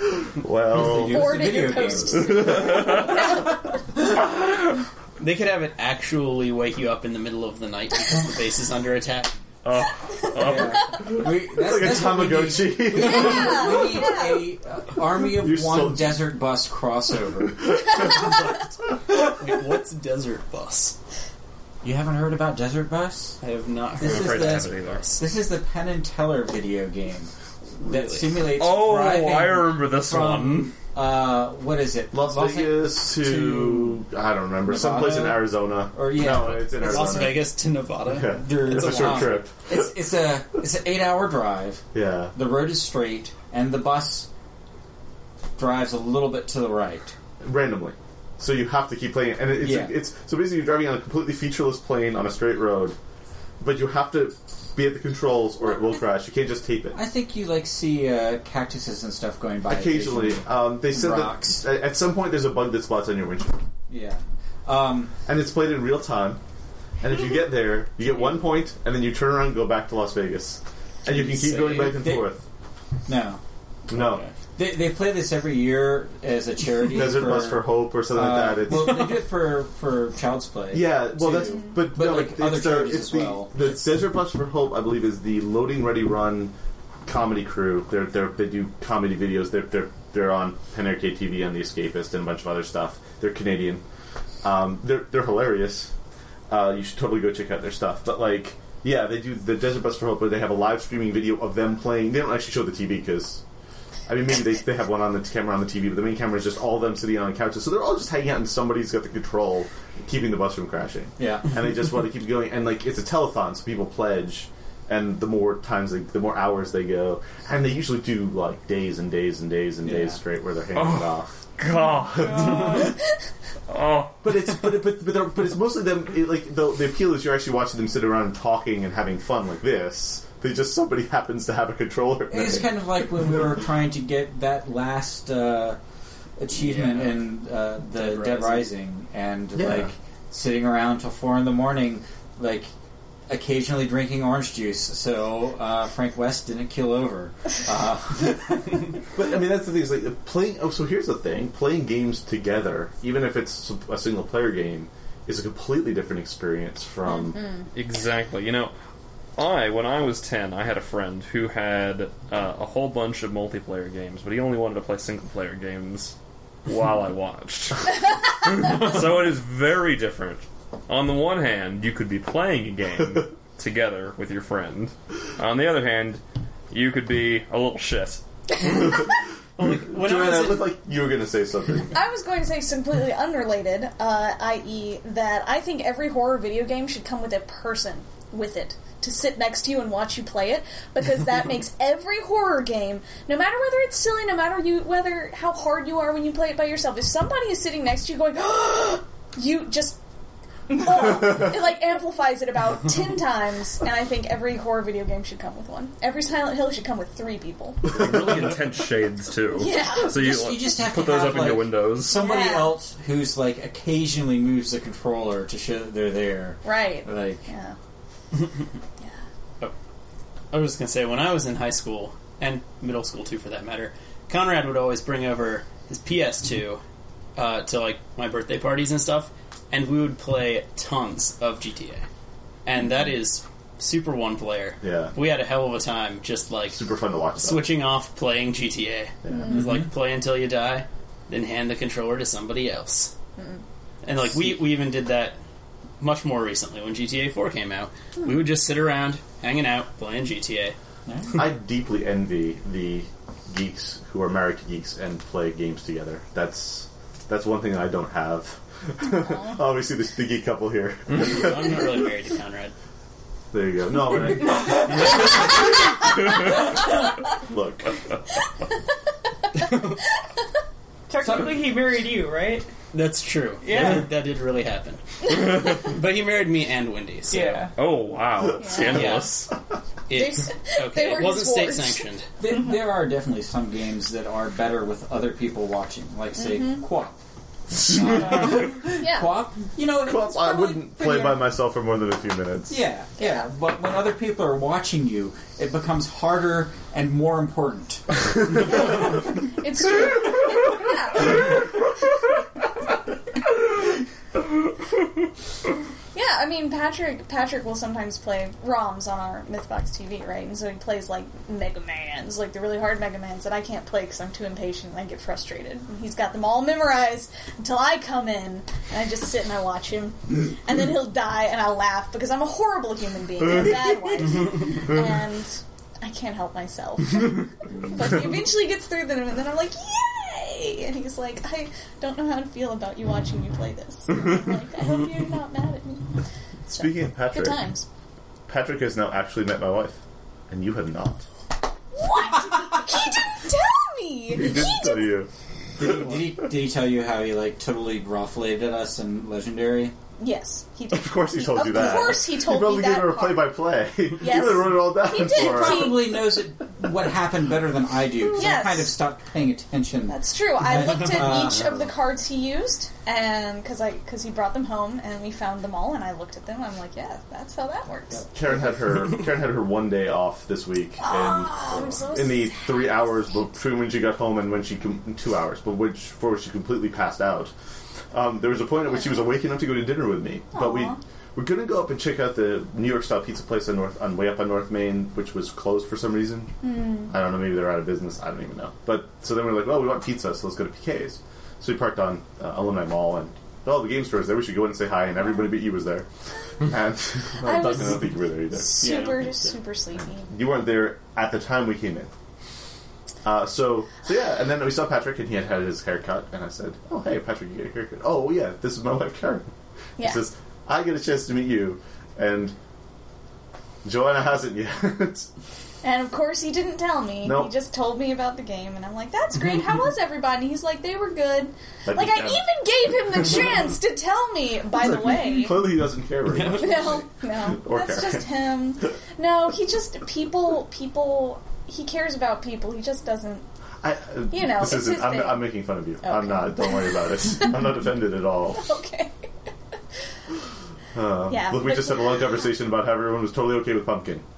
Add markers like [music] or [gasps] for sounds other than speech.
Well, Use the Bored at your video post. [laughs] games. They could have it actually wake you up in the middle of the night because the base is under attack. up, up. We, It's [laughs] that's, like a that's what we need. [laughs] Tamagotchi. We need a uh, army of You're one so- desert bus crossover. Wait, what's Desert Bus? you haven't heard about Desert Bus? I have not This heard is of the- Desert Bus. This is the Penn and Teller video game Really? that simulates. Oh, driving I remember this from one. uh, what is it? Las Las Ve- Vegas to, I don't remember Nevada? someplace in Arizona. Or yeah, no, it's in Arizona. Las Vegas to Nevada. Yeah. Dude, it's a it's a short long- trip. It's, it's a it's an eight hour drive. Yeah, The road is straight, and the bus drives a little bit to the right. randomly. So you have to keep playing it, and it- it's Yeah. it's so basically you're driving on a completely featureless plane on a straight road, but you have to be at the controls or it will crash. You can't just tape it. I think you like see uh, cactuses and stuff going by Occasionally, um, they said Rocks. that at some point there's a bug that spots on your windshield, Yeah. Um, and it's played in real time. And if you get there, you get one point, and then you turn around and go back to Las Vegas, and you can keep going back and They- forth. no. No, They, they play this every year as a charity. Desert for, Bus for Hope or something uh, like that. It's, well, they do it for, for Child's Play. Yeah, well, that's too. but, But, no, like, it's, other it's the, charities it's as the, well. the Desert Bus for Hope, I believe, is the Loading Ready Run comedy crew. They're, they're they do comedy videos. They're they're they're on Pen Arcade TV on The Escapist and a bunch of other stuff. They're Canadian. Um, they're they're hilarious. Uh, you should totally go check out their stuff. But like, yeah, they do the Desert Bus for Hope, where they have a live streaming video of them playing. They don't actually show the TV because. I mean, maybe they, they have one on the camera on the TV, but the main camera is just all of them sitting on couches. So they're all just hanging out, and somebody's got the control, keeping the bus from crashing Yeah. [laughs] and they just want to keep going. And like it's a telethon, so people pledge, and the more times, they, the more hours they go, and they usually do like days and days and days and Yeah. Oh. days straight where they're handing it off. God. [laughs] oh, But it's but it- but but, they're, but it's mostly them. It, like the, the appeal is you're actually watching them sit around and talking and having fun like this. They just somebody [laughs] happens to have a controller. It's kind of like when we were trying to get that last uh, achievement Yeah. in uh, the Dead Dead Rising, and Yeah. like sitting around till four in the morning, like occasionally drinking orange juice, so uh, Frank West didn't kill over. [laughs] Uh, But I mean, that's the thing. Is like playing. Oh, so here's the thing: playing games together, even if it's a single player game, is a completely different experience from. exactly. You know, I when I was ten, I had a friend who had uh, a whole bunch of multiplayer games, but he only wanted to play single player games while I [laughs] watched. so it is very different. On the one hand, you could be playing a game [laughs] together with your friend. On the other hand, you could be a little shit. When I Joanna, was it in- looked like you were going to say something. I was going to say it's completely unrelated, uh, i.e., that I think every horror video game should come with a person with it to sit next to you and watch you play it, because that makes every horror game, no matter whether it's silly, no matter you whether how hard you are when you play it by yourself, if somebody is sitting next to you going, [gasps] you just. oh, it like amplifies it about ten times, and I think every horror video game should come with one. Every Silent Hill should come with three people. [laughs] really intense shades too. Yeah. So you, Just- you just have put to those up have, in your like, windows. somebody Yeah. else who's like occasionally moves the controller to show that they're there. Right? [laughs] Like Yeah. I was just gonna say when I was in high school and middle school too, for that matter, Conrad would always bring over his PS2 uh, to like my birthday parties and stuff, and we would play tons of GTA, and that is super one player. Yeah. we had a hell of a time just like Super Mm-hmm. fun to watch. though. switching off playing GTA. It was like play until you die, then hand the controller to somebody else. And like we, we even did that much more recently when GTA 4 came out. We would just sit around hanging out playing GTA. I deeply envy the geeks who are married to geeks and play games together. That's that's one thing that I don't have. [laughs] Obviously, the, the geek couple [laughs] here. I'm not really married to Conrad. There you go. No, [laughs] right. Look, Technically, he married you, right? That's true. Yeah. that did, that did really [laughs] happen. but he married me and Wendy. So Yeah. Oh wow, scandalous! It, They okay, were it wasn't his state wards. sanctioned. there, there are definitely some games that are better with other people watching, like say Quap. [laughs] Yeah. Quap, you know, Well, it's I probably wouldn't play pretty- by myself for more than a few minutes. uh, Yeah, yeah, but when other people are watching you, it becomes harder and [laughs] more important. It's true. yeah. yeah, Yeah, I mean Patrick. Patrick will sometimes play ROMs on our MythBox TV, right? And so he plays like Mega Man's, like the really hard Mega Man's that I can't play because I'm too impatient and I get frustrated. And he's got them all memorized until I come in and I just sit and I watch him, and then he'll die and I laugh because I'm a horrible human being, in a bad wife, and I can't help myself. but he eventually gets through them, and then I'm like, yay! And he's like, I don't know how to feel about you watching you play this. And I'm like, I hope you're not mad at me. So, Speaking of Patrick, good times. Patrick has now actually met my wife, and you have not. What? he didn't tell me. He tell you. Did he, did he tell you how he like totally rufflated us in Legendary? Yes, he did. Of course he told of you that. course he told He probably me gave that her a part. play-by-play. [laughs] Yes. he would wrote it all down He did. for her. Probably knows it, what happened better than I do. 'cause Yes. I kind of stopped paying attention. That's true. I looked at each of the cards he used, and because I because he brought them home, and we found them all, and I looked at them. I'm like, yeah, that's how that works. Karen had her Karen had her one day off this week, and Ah, I'm so in the three hours between when she got home and when she com- two hours, but which before she completely passed out. Um, there was a point at which she was awake enough to go to dinner with me, but we Aw. we're gonna go up and check out the New York style pizza place on North on way up on North Main, which was closed for some reason. Hmm. I don't know, maybe they're out of business. I don't even know. But so then we were like, well, we want pizza, so let's go to PK's. So we parked on uh, Alumni Mall and. All the game stores there. We should go in and say hi, and everybody but you was there. And well, Duncan, [laughs] was- I don't think you were there either. super think so. super sleepy. You weren't there at the time we came in. Uh, so, so yeah, and then we saw Patrick, and he had had his haircut, and I said, "Oh, hey, Patrick, you get a haircut? Oh, yeah, this is my wife, Karen." Yeah. He says, "I get a chance to meet you, and Joanna hasn't yet." [laughs] And of course, he didn't tell me. Nope. He just told me about the game, and I'm like, "That's great. How was everybody?" He's like, "They were good." But like he I doesn't. even [laughs] gave him the chance to tell me. By the way, clearly he doesn't care very much. [laughs] no, no, Or that's Karen. [laughs] just him. No, he just people, people. He cares about people. He just doesn't. [laughs] I, You know, this it's isn't. his I'm, thing. I'm making fun of you. Okay. I'm not. Don't worry about [laughs] it. I'm not offended at all. Okay. Uh, Yeah, look, we but- just had a long conversation about how everyone was totally okay with pumpkin.